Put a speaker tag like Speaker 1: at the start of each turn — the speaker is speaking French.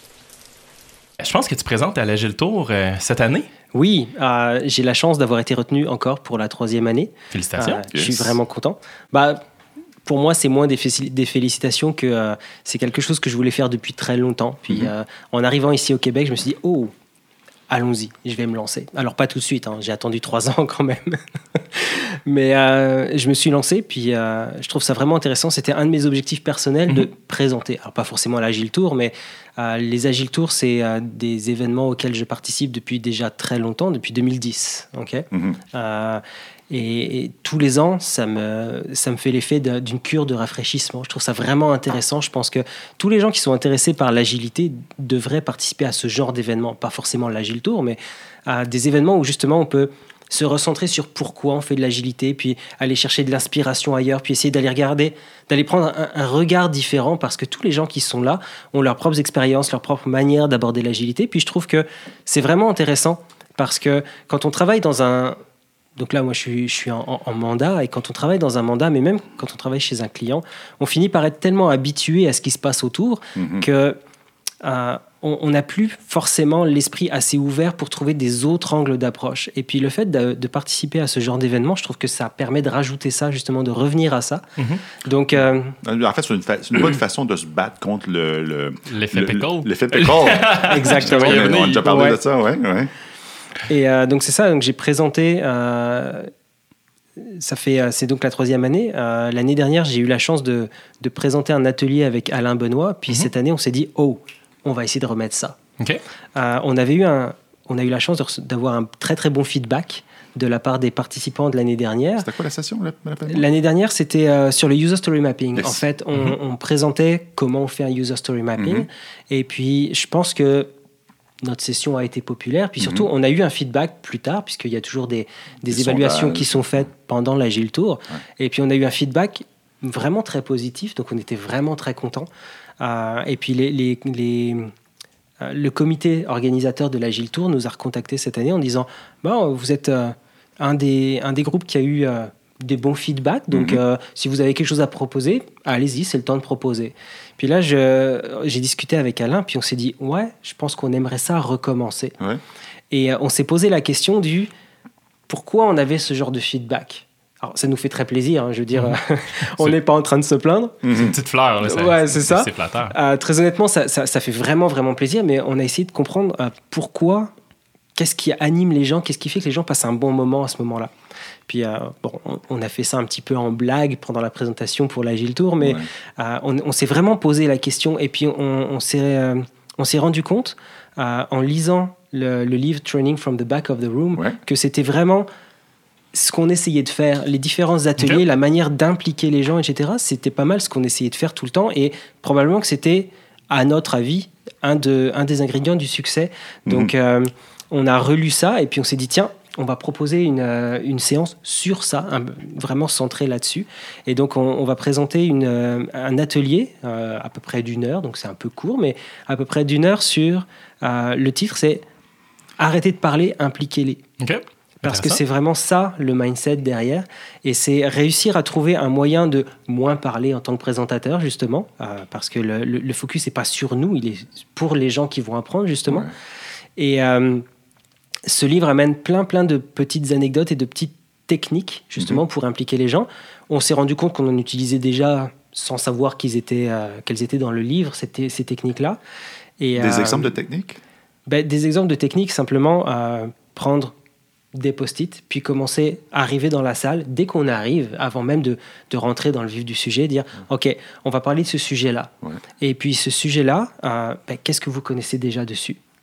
Speaker 1: Je pense que tu présentes à l'Agile Tour euh, cette année.
Speaker 2: Oui, euh, j'ai la chance d'avoir été retenu encore pour la troisième année.
Speaker 1: Félicitations.
Speaker 2: Euh, Je suis vraiment content. Bah, pour moi, c'est moins des, félicitations que euh, c'est quelque chose que je voulais faire depuis très longtemps. Puis euh, en arrivant ici au Québec, je me suis dit, oh, allons-y, je vais me lancer. Alors pas tout de suite, hein, j'ai attendu trois ans quand même. Mais euh, je me suis lancé, puis euh, je trouve ça vraiment intéressant. C'était un de mes objectifs personnels de présenter. Alors pas forcément l'Agile Tour, mais euh, les Agile Tours, c'est des événements auxquels je participe depuis déjà très longtemps, depuis 2010. ok?
Speaker 3: Mhm.
Speaker 2: Et, tous les ans, ça me, ça me fait l'effet d'une cure de rafraîchissement. Je trouve ça vraiment intéressant. Je pense que tous les gens qui sont intéressés par l'agilité devraient participer à ce genre d'événements. Pas forcément l'Agile Tour, mais à des événements où justement on peut se recentrer sur pourquoi on fait de l'agilité, puis aller chercher de l'inspiration ailleurs, puis essayer d'aller regarder, d'aller prendre un, un regard différent, parce que tous les gens qui sont là ont leurs propres expériences, leur propre manière d'aborder l'agilité. Puis je trouve que c'est vraiment intéressant, parce que quand on travaille dans un... Donc là, moi, je suis, je suis en, mandat, et quand on travaille dans un mandat, mais même quand on travaille chez un client, on finit par être tellement habitué à ce qui se passe autour
Speaker 3: Mhm.
Speaker 2: que euh, on n'a plus forcément l'esprit assez ouvert pour trouver des autres angles d'approche. Et puis le fait de, de participer à ce genre d'événement, je trouve que ça permet de rajouter ça, justement, de revenir à ça.
Speaker 1: Mhm.
Speaker 2: Donc, euh,
Speaker 3: En fait, c'est une, fa- une bonne façon de se battre contre le. le
Speaker 1: L'effet
Speaker 3: le-
Speaker 1: pickle.
Speaker 3: L'effet pickle.
Speaker 2: exactement.
Speaker 3: on, a, on a déjà parlé
Speaker 2: Ouais.
Speaker 3: de ça, ouais. ouais.
Speaker 2: Et euh, donc c'est ça, donc j'ai présenté. euh, ça fait, euh, c'est donc la troisième année. Euh, L'année dernière, j'ai eu la chance de, de présenter un atelier avec Alain Benoît. Puis cette année, on s'est dit, oh, on va essayer de remettre ça.
Speaker 1: OK.
Speaker 2: Euh, on avait eu un, on a eu la chance de d'avoir un très très bon feedback de la part des participants de l'année dernière.
Speaker 3: C'était quoi la rappelle-moi?
Speaker 2: L'année dernière, c'était euh, sur le user story mapping.
Speaker 3: Yes.
Speaker 2: En fait, on, on présentait comment on fait un user story mapping. Et puis, je pense que notre session a été populaire. Puis surtout, on a eu un feedback plus tard, puisqu'il y a toujours des, évaluations
Speaker 3: sondages.
Speaker 2: qui sont faites pendant l'Agile Tour. Et puis, on a eu un feedback vraiment très positif. Donc, on était vraiment très contents. Euh, et puis, les, les- les- euh, le comité organisateur de l'Agile Tour nous a recontactés cette année en disant bon, Vous êtes euh, un, des, un des groupes qui a eu des bons feedbacks, donc
Speaker 3: Mhm.
Speaker 2: euh, si vous avez quelque chose à proposer, allez-y, c'est le temps de proposer. Puis là, j'ai discuté avec Alain, puis on s'est dit Ouais, je pense qu'on aimerait ça recommencer.
Speaker 3: Ouais.
Speaker 2: Et euh, on s'est posé la question du pourquoi on avait ce genre de feedback. Alors, ça nous fait très plaisir, hein, je veux dire, on n'est pas en train de se plaindre.
Speaker 1: C'est une petite fleur. Là, ça-
Speaker 2: Ouais, c'est ça.
Speaker 1: C'est flatteur.
Speaker 2: Euh, très honnêtement, ça, ça- ça fait vraiment, vraiment plaisir, mais on a essayé de comprendre euh, pourquoi, qu'est-ce qui anime les gens, qu'est-ce qui fait que les gens passent un bon moment à ce moment-là. Puis, euh, bon, on, on a fait ça un petit peu en blague pendant la présentation pour l'Agile Tour, mais
Speaker 3: Ouais.
Speaker 2: euh, on, on s'est vraiment posé la question et puis on, on s'est euh, on s'est rendu compte, en lisant le, le livre Training from the Back of the Room,
Speaker 3: Ouais.
Speaker 2: que c'était vraiment ce qu'on essayait de faire, les différents ateliers, la manière d'impliquer les gens, etc. C'était pas mal ce qu'on essayait de faire tout le temps et probablement que c'était, à notre avis, un, de, un des ingrédients du succès. Donc, euh, on a relu ça et puis on s'est dit, tiens, on va proposer une, euh, une séance sur ça, un- vraiment centrée là-dessus. Et donc, on, on va présenter une, euh, un atelier euh, à peu près d'une heure, donc c'est un peu court, mais à peu près d'une heure sur. le titre, c'est Arrêtez de parler, impliquez-les. Parce que c'est vraiment ça le mindset derrière. Et c'est réussir à trouver un moyen de moins parler en tant que présentateur, justement. parce que le, le- le focus n'est pas sur nous, il est pour les gens qui vont apprendre, justement.
Speaker 3: Ouais.
Speaker 2: Et ce livre amène plein, plein de petites anecdotes et de petites techniques, justement, pour impliquer les gens. On s'est rendu compte qu'on en utilisait déjà sans savoir qu'ils étaient, euh, qu'elles étaient dans le livre, ces, te- ces techniques-là. Et,
Speaker 3: Des
Speaker 2: euh,
Speaker 3: exemples de techniques?
Speaker 2: ben, Des exemples de techniques, simplement euh, prendre des post-it, puis commencer à arriver dans la salle dès qu'on arrive, avant même de, de rentrer dans le vif du sujet, dire OK, on va parler de ce sujet-là.
Speaker 3: Ouais.
Speaker 2: Et puis ce sujet-là, ben, qu'est-ce que vous connaissez déjà dessus?